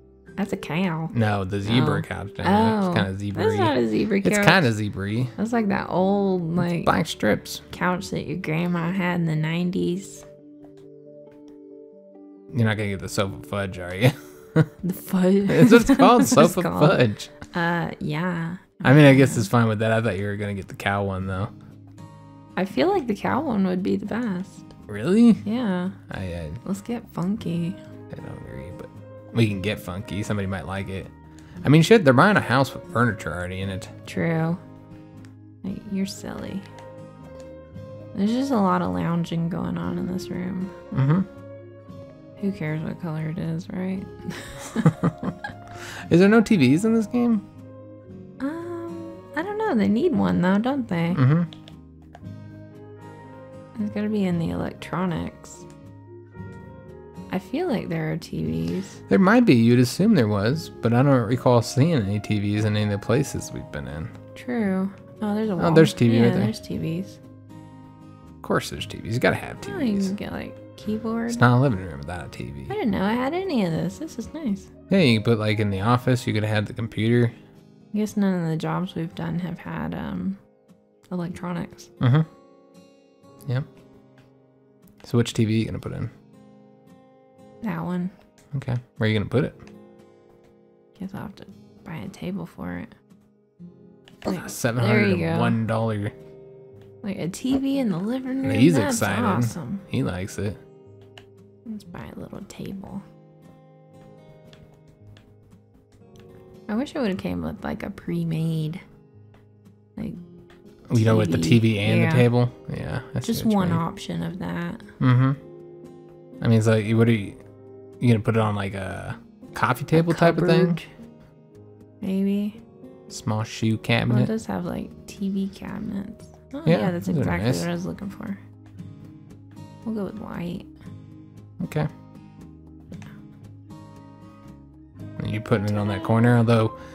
That's a cow. No, the zebra Oh. couch. Down. Oh, It's kind of That's not a zebra couch. It's kind of zebra. That's like that old like Black strips. couch that your grandma had in the nineties. You're not gonna get the sofa fudge, are you? The fudge. That's what it's called, it's sofa called. fudge. Uh, yeah. I mean, I guess it's fine with that. I thought you were gonna get the cow one though. I feel like the cow one would be the best. Really? Yeah. I, I, Let's get funky. I don't agree, we can get funky. Somebody might like it. I mean, shit, they're buying a house with furniture already in it. True. You're silly. There's just a lot of lounging going on in this room. Mm-hmm. Who cares what color it is, right? Is there no TVs in this game? Um, I don't know. They need one though, don't they? Mm-hmm. It's gotta be in the electronics. I feel like there are TVs. There might be. You'd assume there was, but I don't recall seeing any TVs in any of the places we've been in. True. Oh, there's a wall. there's TV yeah, right there. there's TVs. Of course, there's TVs. You gotta have Oh, you can get like keyboard. It's not a living room without a TV. I didn't know I had any of this. This is nice. Yeah, you could put like in the office. You could have had the computer. I guess none of the jobs we've done have had um electronics. Mm-hmm. Yep. So which TV are you gonna put in? That one. Okay. Where are you gonna put it? Guess I'll have to buy a table for it. Like, Seven there you hundred go. and one dollar. like a TV in the living room. He's That's excited. awesome. He likes it. Let's buy a little table. I wish it would have came with like a pre-made, like You know, with the TV, and yeah. the table. Yeah. Just one option of that. Mm-hmm. I mean, it's like, what are you? You gonna put it on like a coffee table type of thing. Maybe. Small shoe Well, it does have like TV cabinets. Oh, Yeah, yeah, that's exactly nice. what I was looking for. We'll go with white. Okay. And You putting it on that corner, although